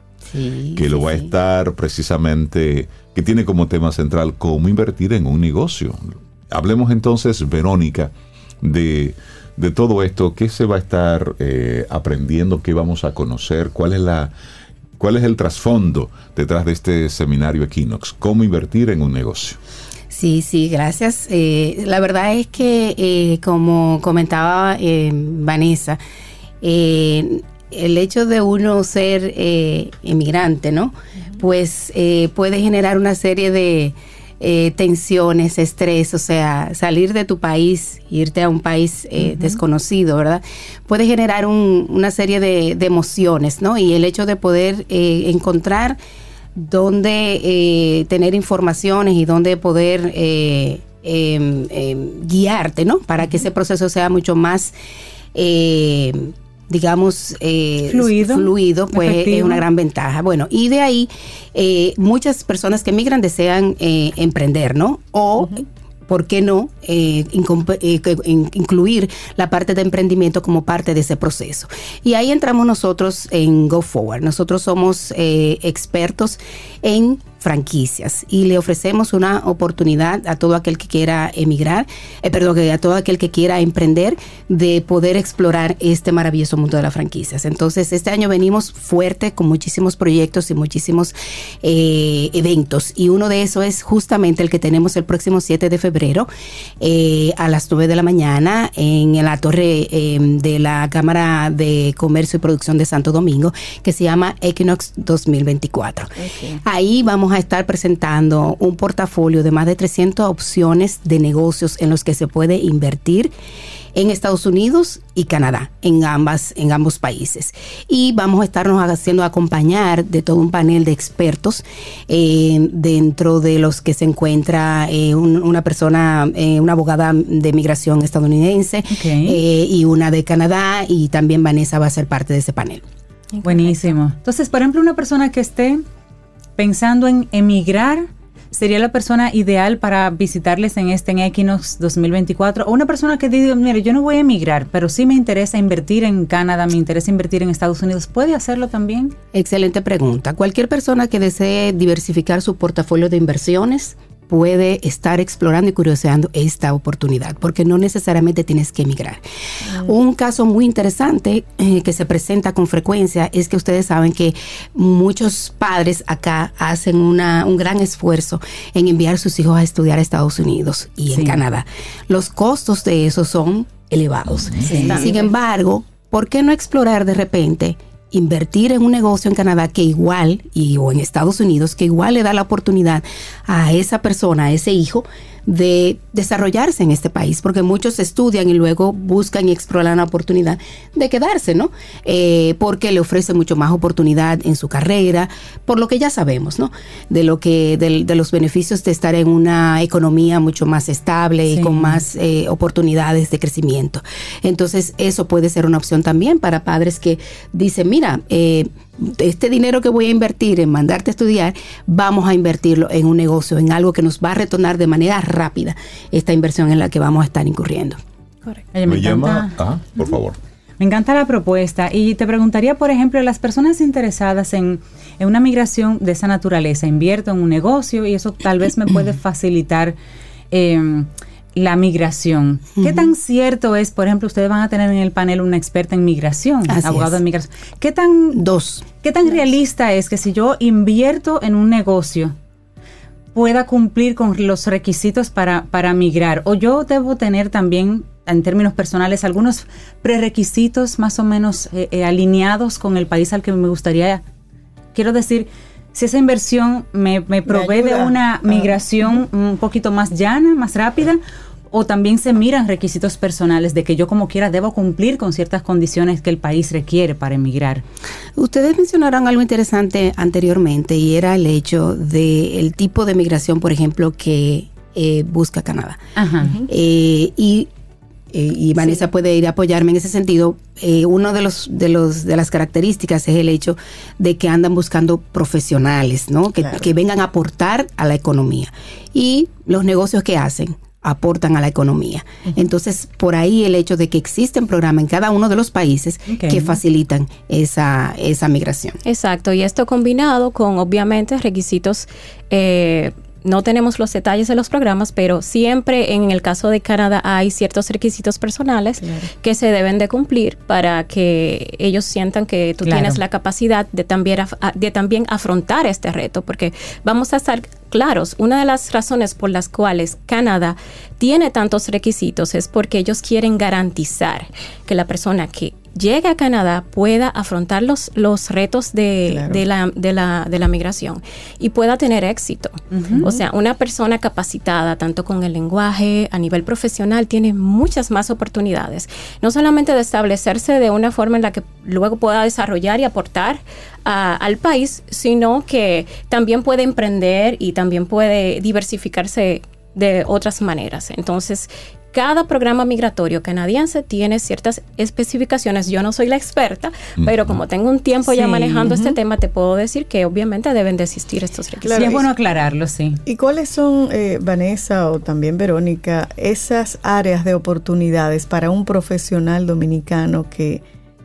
que lo va a estar precisamente, que tiene como tema central cómo invertir en un negocio. Hablemos entonces, Verónica, de de todo esto, ¿qué se va a estar eh, aprendiendo? ¿Qué vamos a conocer? ¿Cuál es la cuál es el trasfondo detrás de este seminario Equinox? ¿Cómo invertir en un negocio? Sí, sí, gracias. Eh, la verdad es que, eh, como comentaba Vanessa, el hecho de uno ser emigrante, ¿no? Pues puede generar una serie de, eh, tensiones, estrés, o sea, salir de tu país, irte a un país eh, desconocido, ¿verdad? Puede generar una serie de, emociones, ¿no? Y el hecho de poder eh, encontrar dónde tener informaciones y dónde poder em, em, guiarte, ¿no? Para que ese proceso sea mucho más digamos, eh, fluido, pues es una gran ventaja. Bueno, y de ahí eh, muchas personas que emigran desean eh, emprender, ¿no? O ¿por qué no eh, incluir la parte de emprendimiento como parte de ese proceso? Y ahí entramos nosotros en Go Forward. Nosotros somos eh, expertos en franquicias y le ofrecemos una oportunidad a todo aquel que quiera emigrar, eh, perdón, a todo aquel que quiera emprender de poder explorar este maravilloso mundo de las franquicias. Entonces, este año venimos fuerte con muchísimos proyectos y muchísimos eh, eventos y uno de esos es justamente el que tenemos el próximo 7 de febrero eh, a las 9 de la mañana en la torre de la Cámara de Comercio y Producción de Santo Domingo que se llama Equinox 2024. Ahí vamos a estar presentando un portafolio de más de 300 opciones de negocios en los que se puede invertir en Estados Unidos y Canadá, en, ambas, en ambos países. Y vamos a estarnos haciendo acompañar de todo un panel de expertos, eh, dentro de los que se encuentra eh, una persona, eh, una abogada de migración estadounidense y una de Canadá, y también Vanessa va a ser parte de ese panel. Buenísimo. Entonces, por ejemplo, una persona que esté pensando en emigrar, sería la persona ideal para visitarles en este en Equinox 2024 o una persona que diga, mire, yo no voy a emigrar, pero sí me interesa invertir en Canadá, me interesa invertir en Estados Unidos, ¿puede hacerlo también? Excelente pregunta. Cualquier persona que desee diversificar su portafolio de inversiones puede estar explorando y curioseando esta oportunidad, porque no necesariamente tienes que emigrar. Mm. Un caso muy interesante eh, que se presenta con frecuencia es que ustedes saben que muchos padres acá hacen una, un gran esfuerzo en enviar a sus hijos a estudiar a Estados Unidos y en Canadá. Los costos de eso son elevados. Sin embargo, ¿por qué no explorar de repente invertir en un negocio en Canadá que igual, y, o en Estados Unidos, que igual le da la oportunidad a esa persona, a ese hijo, de desarrollarse en este país, porque muchos estudian y luego buscan y exploran la oportunidad de quedarse, ¿no? Eh, porque le ofrece mucho más oportunidad en su carrera, por lo que ya sabemos, ¿no? De lo que, de, los beneficios de estar en una economía mucho más estable y con más eh, oportunidades de crecimiento. Entonces, eso puede ser una opción también para padres que dicen, mira, eh, este dinero que voy a invertir en mandarte a estudiar, vamos a invertirlo en un negocio, en algo que nos va a retornar de manera rápida esta inversión en la que vamos a estar incurriendo. Correcto. me, llama, ah, por favor. Me encanta la propuesta y te preguntaría, por ejemplo, las personas interesadas en, una migración de esa naturaleza, invierto en un negocio y eso tal vez me puede facilitar eh, la migración. ¿Qué tan cierto es, por ejemplo, ustedes van a tener en el panel una experta en migración, abogado de migración? ¿Qué tan dos? ¿Qué tan realista es que si yo invierto en un negocio pueda cumplir con los requisitos para, para migrar? ¿O yo debo tener también, en términos personales, algunos prerequisitos más o menos eh, eh, alineados con el país al que me gustaría? Quiero decir, si esa inversión me, provee de una ah. migración un poquito más llana, más rápida, o también se miran requisitos personales de que yo como quiera debo cumplir con ciertas condiciones que el país requiere para emigrar. Ustedes mencionaron algo interesante anteriormente y era el hecho del tipo de migración, por ejemplo, que eh, busca Canadá. Ajá. Eh, y eh, y Vanessa puede ir a apoyarme en ese sentido. Eh, uno de los de los de las características es el hecho de que andan buscando profesionales, ¿no? Que, que vengan a aportar a la economía y los negocios que hacen aportan a la economía. Entonces, por ahí el hecho de que existen programas en cada uno de los países que facilitan esa, esa migración. Exacto, y esto combinado con obviamente requisitos eh, no tenemos los detalles de los programas, pero siempre en el caso de Canadá hay ciertos requisitos personales que se deben de cumplir para que ellos sientan que tú tienes la capacidad de también, de también afrontar este reto, porque vamos a estar claros, una de las razones por las cuales Canadá tiene tantos requisitos es porque ellos quieren garantizar que la persona que llegue a Canadá pueda afrontar los, los retos de, de, la, de, la, de, la, migración y pueda tener éxito. O sea, una persona capacitada, tanto con el lenguaje, a nivel profesional, tiene muchas más oportunidades. No solamente de establecerse de una forma en la que luego pueda desarrollar y aportar al país, sino que también puede emprender y también puede diversificarse de otras maneras. Entonces, cada programa migratorio canadiense tiene ciertas especificaciones. Yo no soy la experta, pero como tengo un tiempo ya manejando este tema, te puedo decir que obviamente deben de existir estos requisitos. sí, es bueno aclararlo, sí. ¿Y cuáles son, eh, Vanessa o también Verónica, esas áreas de oportunidades para un profesional dominicano que